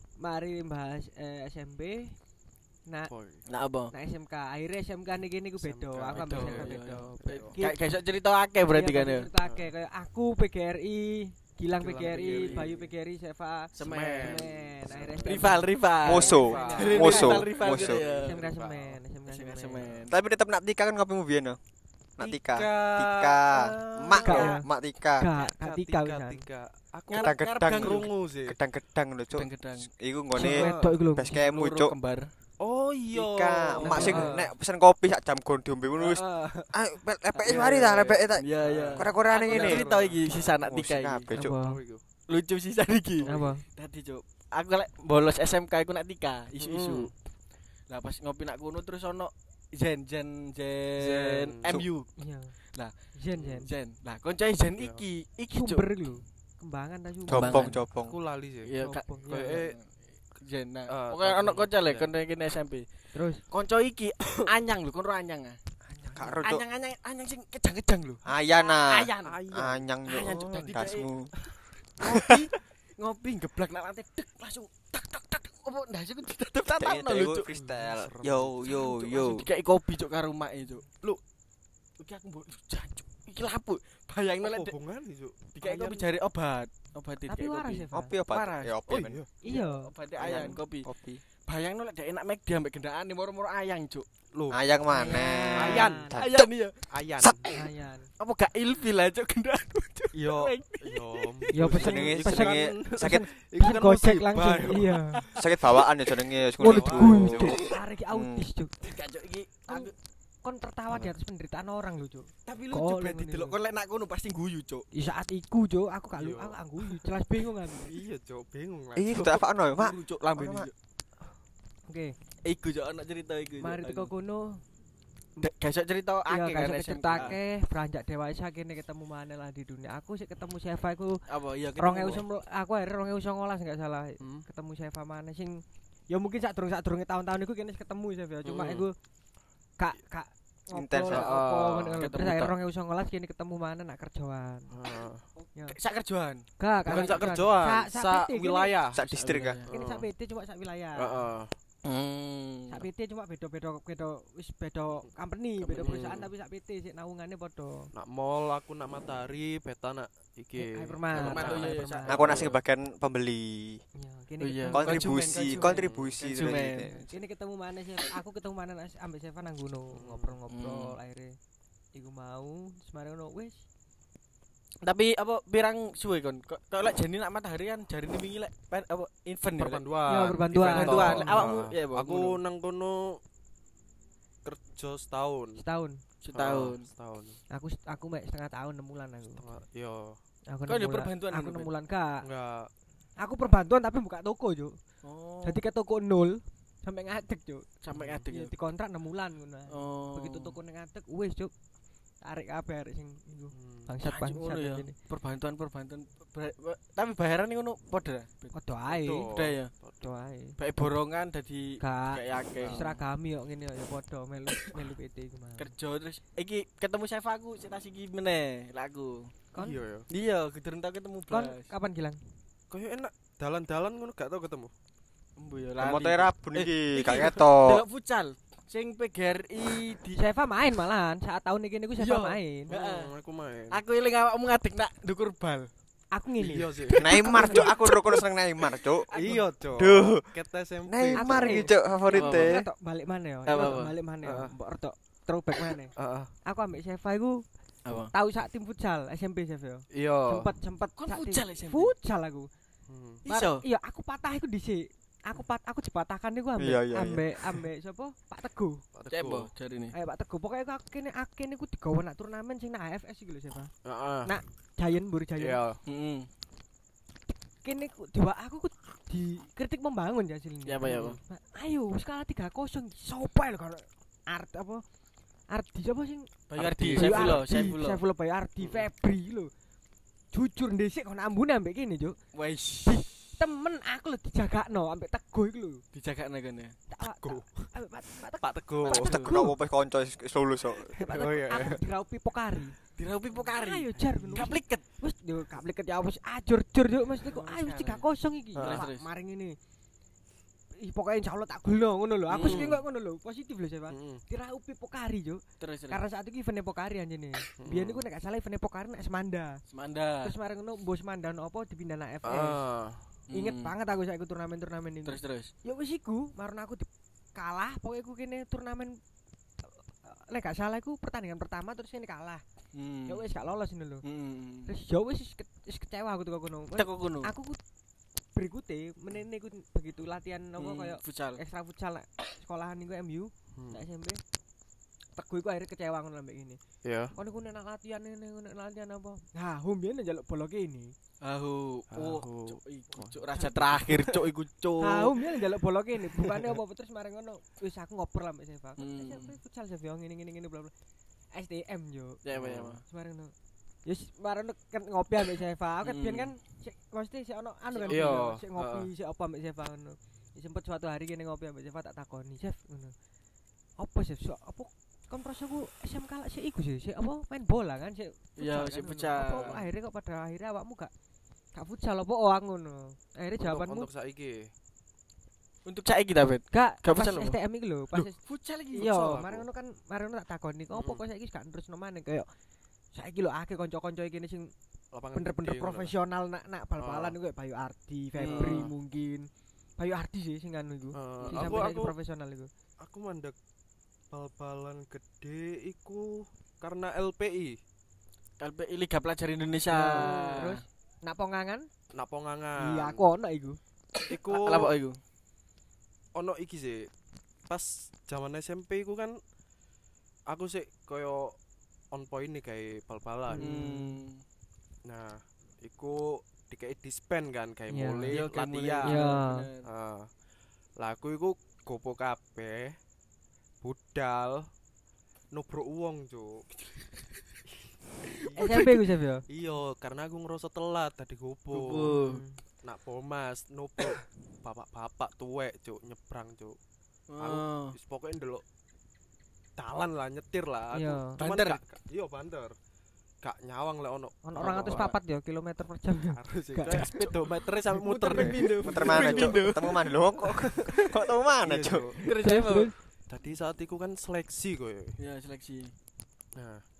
mari bahas eh, SMP. Nah, Boy. Nah apa? nah SMK akhirnya SMK nih gini ku beda SMK, aku ambil beda, SMK iya, beda iya. Be- ki- Kayak kayak iso cerita akeh berarti iya, kan ya. ceritake, kayak aku PGRI Gilang Gilang PGRI PGRI, Bayu PGRI Seva Semen. Semen akhirnya SMK Rival, rival. Moso. Rival, Moso. rival gitu Moso. ya. SMK Semen SMK SMK Semen semen. Tapi tetap nak tika kan ngopimu biyen no. Nak tika. Tika. Tika. Ah. Mak Tika. ya, mak tika. Kak Tika, Katika wisan Tika. Aku Kita ngarep- ngarep gedang. gang krungu sih. Gedang-gedang lho, Cuk. Gedang-gedang. Iku Sing ngone Cewek. wedok iku lho base campmu, Peluru Cuk. kembar. Oh iya. Tika, mak Ah. sing Heeh. nek pesen kopi sak jam gon diombe ngono wis. Heeh. Ah, lepeke Iya, mari iya, ta, iya. lepeke ta. Iya, iya. Kora-korane Aku ngene. cerita iki sisa anak Oh, tiga iki. kabeh, Cuk. apa Apa iku? Lucu sisa iki. apa Tadi cuk, aku lek bolos SMK iku nak tiga, Hmm. isu-isu. Lah pas ngopi nak kono terus ono Zen Zen Zen Zen. MU iya Lah. jen jen Zen. Lah koncoe Zen Iya. iki, iki cuk. sumber iku lho kembangan ta sumber Kembangan. Jopong-jopong. Aku lali sih. Ya ka- Jopong, Kayak iya. eh, Zen. Nah, Ah, tak Pokoknya ono kenal. konco lek Iya. konco kene SMP. terus Konco iki anyang lho, konro anyang. ah. Gak ro, Cuk. Anyang-anyang anyang sing kejang-kejang lho. Ayana. Ayan. Anyang yo. Ayang, iya. Cuk. Dadi Dasmu. Ngopi ngopi ngeblak nak lantai dek langsung tak tak tak tak. opo ndas iku ditutup tatap Dek, lho iku cuk. freestyle. Serem, Yo yo yo. Kayak kopi cuk karo mak cuk. Lu iki aku mbok jancuk. Iki lapu. Bayangno lek hubungan itu. dikai kopi jare obat. Obat tapi dikai waras kopi. ya Pak? Kopi apa? Waras. Ya Oh opi men. iya. iya Obatnya ayang Ayang. kopi. Kopi. Bayangno lek dek enak mek dia ambek gendaan moro-moro ayang cuk. Lho. Ayang maneh. Ayan, Cak. ayan iya. Ayan. Sat. ayan Apa gak ilfil lah cuk gendaan. Yo. Mek. Yo. Ya, pesen- Jenenge pesen- jenenge sakit Kan gojek langsung iya sakit bawaan ya jenenge wis Waduh, iku. gundik. Hmm. Tarik autis, Cuk. Gak cuk iki. Kon- Aku- Kon tertawa di atas penderitaan orang lho, Cuk. Tapi Kok lucu lu berarti ngene delok lho? kon lek nak ngono pasti guyu cuk. Di saat iku, Cuk, aku gak lu Iya. aku gak guyu, jelas bingung kan. Iya, Cuk, bingung lah. Ih, tak apa ya, Mak? Guyu cuk lambene Ono, Mak. cuk. Oke, Iku cuk ono cerita iku. Cuk. mari teko kono. Dek, gak iso cerita Ya akeh kan gak SMK. ceritake, beranjak dewasa kene ketemu mana lah di dunia. Aku sih ketemu Seva iku Apa iya ketemu. 2019 aku akhirnya 2019 enggak salah. Hmm. Ketemu Seva mana sing ya mungkin sak durung sak durunge tahun-tahun iku kene ketemu Seva, cuma Hmm. iku gak gak ngobrol, Intens, gak ah. apa, ngono lho. Ketemu Terus tak. akhirnya 2019 kene ketemu mana nak kerjaan. Sak kerjaan. Gak, Eh, Bukan gak sak kerjaan, Sak- sak sak PT, kene. wilayah. Sak distrik ya? kan. Kene sak PT cuma sak wilayah. Heeh. Hmm. Sak PT cuma beda-beda beda wis beda company, beda perusahaan tapi sak PT sik naungane padha. Nak mall aku nak matahari, beta nak iki. Hypermart. Hypermart, iya, iya, Hypermart. sak- Aku nak sing bagian pembeli, Iya, kene. Oh, iya. ketemu- kontribusi, Konsumen, kontribusi konsumen. terus Konsumen. gitu. Kene ketemu mana sih? Aku ketemu mana nas- ambek Seva nang gunung ngobrol-ngobrol akhirnya iku mau semare ngono wis Tapi apa pirang suwe kon? Kok kok lek jani nak matahari kan jarine wingi lek pen- apa event ya, lek? perpanduan. Ya, perpanduan. Event. Perpanduan. Heeh. Awakmu, iya, Bu, aku ngono. nang kono kerja setahun. setahun. setahun. Heeh, setahun. Aku set- aku mek setengah tahun 6 bulan aku. Setengah. Yo. Aku Kau ada enam bulan- perbantuan Aku ngono, 6 bulan kak. Enggak. Aku perbantuan tapi buka toko, Cuk. Oh. Jadi ke toko nol sampai ngadeg, Cuk. sampai ngadeg. Iya, ya? dikontrak 6 bulan ngono. Oh. begitu toko ning ngadeg wis cuk tarik kabeh arek sing iku bangsat Ah, cuk, bangsat ngono ya. ini perbantuan perbantuan ber- ber- tapi bayaran ngono padha. padha ae Betul. Padha ya. padha ae Baik borongan dadi gak kayak akeh. seragami kok ngene ya padha melu melu PT iku mah kerja terus iki ketemu chef aku sik tas iki meneh lek aku. kon Iya ya. Iya, gedeng tau ketemu kon blas. kapan gilang Kayak enak dalan-dalan ngono gak tau ketemu. Embo ya lali. Motor rabun Eh, iki, iki. gak ketok. Delok futsal sing PGRI di Seva main malahan saat tahun iki niku Seva Iya. main Heeh. Hmm, aku main. Aku eling awakmu ngadeg nak ndukur bal. aku ngene Iya sih. Neymar, Cuk, aku rukun seneng Neymar, Cuk. Iya, Cuk. Duh. Ket SMP. Neymar Aku- iki, Cuk, favorite. Retok balik mana ya? Apa, Retok apa? Balik mana ya? Heeh. Mbok retok throwback mana? ya? Heeh. Aku ambek Seva iku Apa? tahu sak tim futsal SMP Seva ya. Iya. Sempet sempet Oh. Kon sak tim. futsal SMP? Futsal aku. Hmm. Mar- Iso. Iya, aku patah iku dhisik. Aku pat aku dipatahkan iku ambek Iya, iya, iya. ambek ambek sapa? Pak Teguh. Pak Teguh. Cembo jarine. Eh Pak Teguh, pokoknya aku- aku kene aku kene iku digawe nak turnamen sing nak AFS iku lho siapa? Heeh. Nah, Giant Bur Giant. Ah, Iya. Heeh. Kene ku diwa aku ku dikritik membangun ya hasilnya. Ya apa ya apa? Nah, Ayo wis kalah 3-0 sopo lho kalau art apa? Ardi sapa sing? Bayu Ardi, Ardi. Saifullah, Ardi, Saifullah. Saifullah Bayu Ardi Hmm. Febri lho. Jujur ndesik kon ambune ambek kene, Cuk. Wes. Temen aku lho dijagakno ambek Teguh iku lho. Dijagakne kene. Tak Teguh. tak- ambek Pak Pak Teguh. Pak Teguh. Pak Teguh. Kenapa wis kanca wis lulus kok. Pak Oh, Teguh, iya, aku diraupi pokari. Diraupi pokari. Ayo jar ngono. Gak pliket. Wis yo gak pliket ya wis ajur-jur yo mesti kok ayo ah, wis 3-0 iki. Terus, Pak, terus. Maring ini. Ih pokoknya insya Allah tak gulno ngono lho. Aku Hmm. sih kok ngono lho, positif lho Sevan. Mm-mm. Tiraupi Pokari yo. terus Hmm. terus. Karena saat itu eventnya Pokari anjene. hmm. Biyen niku nek gak salah eventnya Pokari nek Semanda. Semanda. Terus mareng ngono mbok Semanda ono apa dipindah nang FS. Ah, Ingat Oh. Hmm. banget aku saiki turnamen-turnamen ini. Terus terus. Ya wis iku, marun aku di- kalah pokoknya aku kene turnamen eh, nek gak salah iku pertandingan pertama terus ini kalah. Hmm. Ya wis gak lolos ini lho. Hmm. Terus ya wis wis ke- wis kecewa aku tuh kono. Wis, Teko kono. Aku ku berikutnya menene ku begitu latihan apa Hmm, kaya futsal. ekstra futsal nak sekolahan niku MU, Hmm. nak SMP. Teguh iku akhirnya kecewa ngono lambek ini. ya. Kono ku Oh, nek latihan ini nek latihan apa? Ha, hum biyen njaluk boloke ini. Ahu. Oh, Ahu. cuk, iku cuk raja terakhir cuk iku cuk. Ha, hum biyen njaluk boloke ini. Bukannya apa terus mareng ngono. Wis aku ngobrol lambek Seva. Hmm. SMP futsal Seva ngene ngene ngene bla bla. STM yo. Ya apa ya apa. Semarang no. Ya yes, kemarin kan ngopi ambek Seva. Aku kan Hmm. biyen kan sik mesti sik ono anu kan Iya, gitu, sik ngopi sik apa ambek Seva ngono. Ya sempet suatu hari kene ngopi ambek Seva tak takoni, "Chef, ngono. Apa Chef? So, apa kon proses ku SMK lak sik iku sih, sik apa main bola kan sik Iya, kan, sik ngono. futsal. Apa akhirnya kok pada akhirnya awakmu gak gak futsal apa oh aku ngono. Akhirnya jawabanmu Untuk, untuk saiki. Untuk saiki David. gak gak pas futsal apa? STM iki lho, pas Futsal Hmm. iki. Iya, futsal aku. mari ngono kan, mari ngono tak takoni, kok opo Mm. kok saiki gak terus nomane kaya saiki lho akeh kanca-kanca iki sing Lapangan bener-bener gede ngono lho. profesional nak nak bal-balan iku kayak Bayu Ardi, Febri Oh. Hmm. mungkin. Bayu Ardi sih sing anu iku. Eh, Sing aku sampai saiki aku profesional iku. aku mandek bal-balan gede iku karena LPI LPI Liga Pelajar Indonesia. Hmm, Terus nak pongangan? napongangan Iya, aku ono iku. iku Lah apa iku? ono iki sih pas zaman SMP iku kan aku sih koyo on point nih kayak bal-balan Hmm. nah iku dikei dispen kan kayak Iya. mulai Iya, kayak mulai. latihan Iya. bener. Ah. lah aku iku gopo kabeh budal nubruk uang cuk SMP iku Chef ya. iya karena aku ngerasa telat tadi gopo Kupu. nak pomas nubruk bapak-bapak tuwek cuk nyebrang cuk Oh. Wis pokoknya ndelok dalan lah nyetir lah Iya. Aku- cuman Banter gak- gak- iya banter gak nyawang lah ono Ono 204 ya kilometer per jam. ya. harus sih Gak. kayak speedometernya sampe muter ya. Muter mana, Cuk? Ketemu mana lho kok? Kok ketemu mana, Iya, Cuk? Cuk. Terus Chef, apa? terus? tadi saat itu kan seleksi koyo Ya seleksi. nah